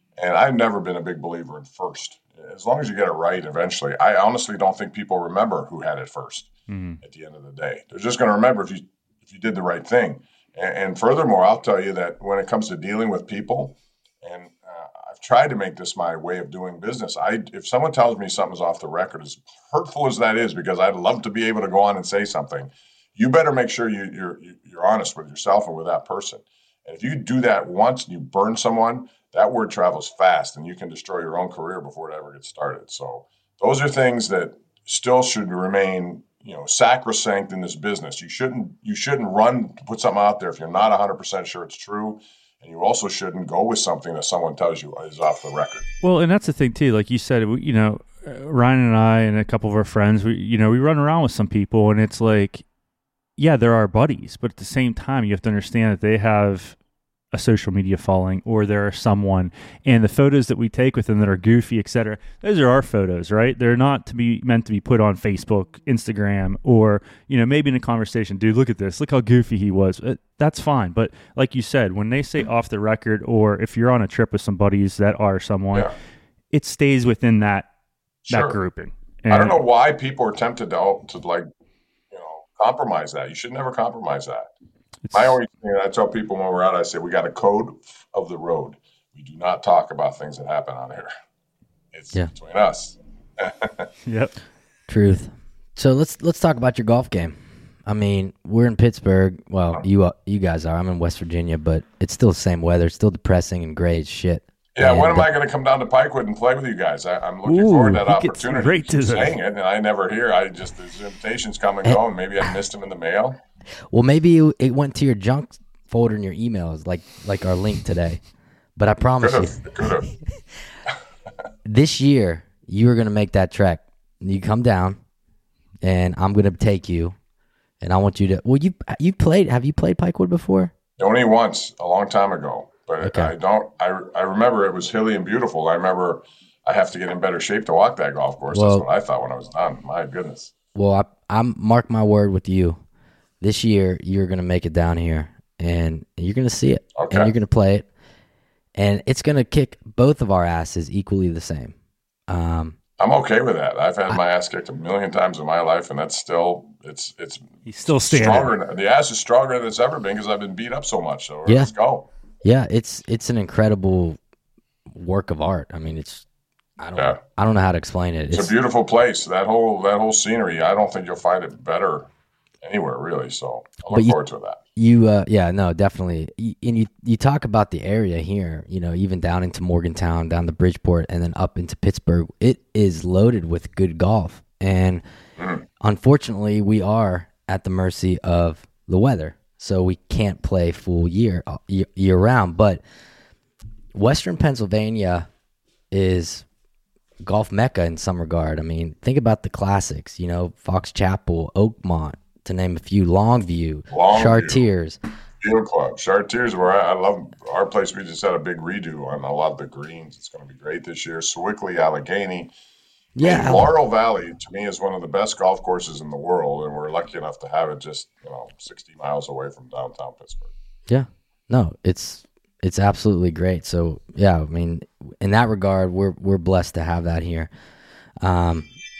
And I've never been a big believer in first. As long as you get it right eventually, I honestly don't think people remember who had it 1st mm-hmm. at the end of the day. They're just going to remember if you if you did the right thing. And, and furthermore, I'll tell you that when it comes to dealing with people, and uh, I've tried to make this my way of doing business. I if someone tells me something's off the record, as hurtful as that is, because I'd love to be able to go on and say something, you better make sure you, you're you're honest with yourself and with that person. And if you do that once and you burn someone, that word travels fast, and you can destroy your own career before it ever gets started. So those are things that still should remain you know sacrosanct in this business you shouldn't you shouldn't run to put something out there if you're not 100% sure it's true and you also shouldn't go with something that someone tells you is off the record Well, and that's the thing too. Like you said, you know, uh, Ryan and I and a couple of our friends, we you know, we run around with some people, and it's like, yeah, they're our buddies, but at the same time, you have to understand that they have a social media following, or they're someone, and the photos that we take with them that are goofy, etc. Those are our photos, right? They're not to be meant to be put on Facebook, Instagram, or you know, maybe in a conversation. Dude, look at this. Look how goofy he was. Uh, That's fine, but like you said, when they say off the record, or if you're on a trip with some buddies that are someone yeah it stays within that Sure. that grouping. i don't know why people are tempted to, to like compromise that you should never compromise that It's, my only thing I tell people when we're out, I say we got a code of the road. We do not talk about things that happen on here. It's Yeah. between us. Yep. Truth. So let's let's talk about your golf game. I mean, we're in Pittsburgh. Well, you uh, you guys are. I'm in West Virginia, but it's still the same weather. It's still depressing and gray as shit. Yeah, when am I going to come down to Pikewood and play with you guys? I, I'm looking Ooh, forward to that opportunity. Great to the- saying it, and I never hear. I just these invitations come and eh. go, and maybe I missed them in the mail. Well, maybe it went to your junk folder in your emails, like like our link today. But I promise you, have, could have. this year you are going to make that trek. You come down, and I'm going to take you, and I want you to. Well, you you played. Have you played Pikewood before? Only once, a long time ago. But Okay. I don't. I I remember it was hilly and beautiful. I remember I have to get in better shape to walk that golf course. Well- That's what I thought when I was done. My goodness. Well, I, I'm mark my word with you. This year you're going to make it down here, and you're going to see it, Okay. and you're going to play it, and it's going to kick both of our asses equally the same. Um, I'm okay with that. I've had my ass kicked a million times in my life, and that's still it's it's He's still standing. stronger. The ass is stronger than it's ever been because I've been beat up so much. So Yeah. let's go. Yeah, it's it's an incredible work of art. I mean, it's I don't Yeah. I don't know how to explain it. It's, It's a beautiful place. That whole that whole scenery. I don't think you'll find it better anywhere really. So I look you- forward to that. You, uh, yeah, no, definitely. Y- And you, you talk about the area here, you know, even down into Morgantown, down to Bridgeport, and then up into Pittsburgh. It is loaded with good golf. And unfortunately, we are at the mercy of the weather. So we can't play full year, uh, year, year round. But Western Pennsylvania is golf mecca in some regard. I mean, think about the classics, you know, Fox Chapel, Oakmont, to name a few, Longview, Longview. Chartiers. Field Club, Chartiers, where I, I love our place. We just had a big redo on a lot of the greens. It's going to be great this year. Sewickley, Allegheny. Yeah, And Laurel Valley to me is one of the best golf courses in the world, and we're lucky enough to have it just you know 60 miles away from downtown Pittsburgh. yeah. No, it's it's absolutely great. So yeah, I mean, in that regard, we're we're blessed to have that here. Um,